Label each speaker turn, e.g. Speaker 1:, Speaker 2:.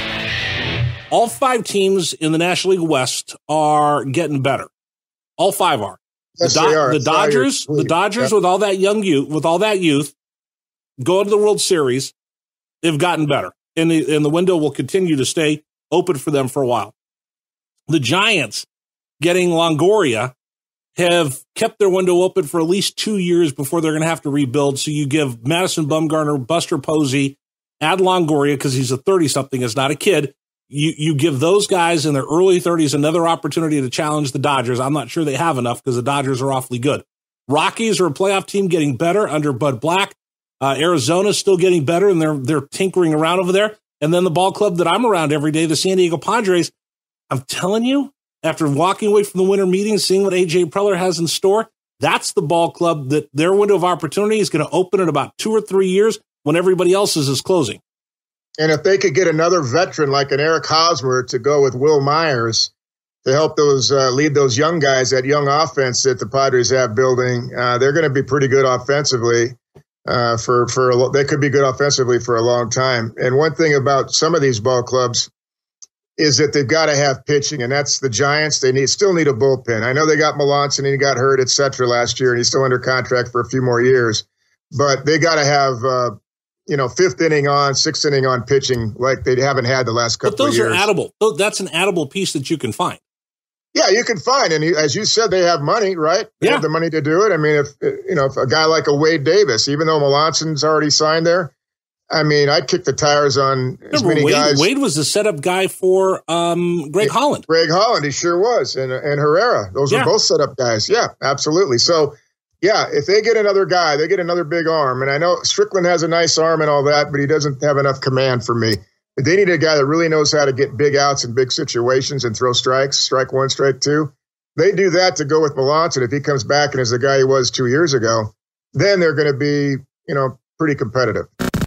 Speaker 1: All five teams in the National League West are getting better. All five are.
Speaker 2: Yes,
Speaker 1: the, Do-
Speaker 2: they are.
Speaker 1: the Dodgers, the. Dodgers
Speaker 2: Yep.
Speaker 1: with all that young youth, with all that youth, going to the World Series, they've gotten better, and the and the window will continue to stay open for them for a while. The Giants, getting Longoria, have kept their window open for at least two years before they're going to have to rebuild. So you give Madison Bumgarner, Buster Posey, add Longoria because he's a thirty something, is not a kid. You you give those guys in their early thirties another opportunity to challenge the Dodgers. I'm not sure they have enough because the Dodgers are awfully good. Rockies are a playoff team getting better under Bud Black. Uh, Arizona's still getting better, and they're they're tinkering around over there. And then the ball club that I'm around every day, the San Diego Padres. I'm telling you, after walking away from the winter meeting, seeing what AJ Preller has in store, that's the ball club that their window of opportunity is going to open in about two or three years when everybody else's is closing.
Speaker 2: And if they could get another veteran like an Eric Hosmer to go with Wil Myers to help those uh, lead those young guys, that young offense that the Padres have building, uh, they're going to be pretty good offensively. Uh, for for a, they could be good offensively for a long time. And one thing about some of these ball clubs is that they've got to have pitching, and that's the Giants. They need still need a bullpen. I know they got Melancon and he got hurt, et cetera, last year, and he's still under contract for a few more years. But they got to have uh, you know fifth inning on, sixth inning on pitching like they haven't had the last couple
Speaker 1: But those are addable. That's an addable piece that you can find.
Speaker 2: Yeah, you can find, and as you said, they have money, right? They
Speaker 1: Yeah.
Speaker 2: have the money to do it. I mean, if you know, if a guy like a Wade Davis, even though Melancon's already signed there, I mean, I'd kick the tires on as many
Speaker 1: Wade,
Speaker 2: guys.
Speaker 1: Wade was the setup guy for um, Greg Holland.
Speaker 2: Greg Holland, he sure was, and and Herrera, those
Speaker 1: Yeah.
Speaker 2: were both setup guys. Yeah, absolutely. So, yeah, if they get another guy, they get another big arm, and I know Strickland has a nice arm and all that, but he doesn't have enough command for me. But they need a guy that really knows how to get big outs in big situations and throw strikes, strike one, strike two. They do that to go with Melancon. If he comes back and is the guy he was two years ago, then they're going to be, you know, pretty competitive.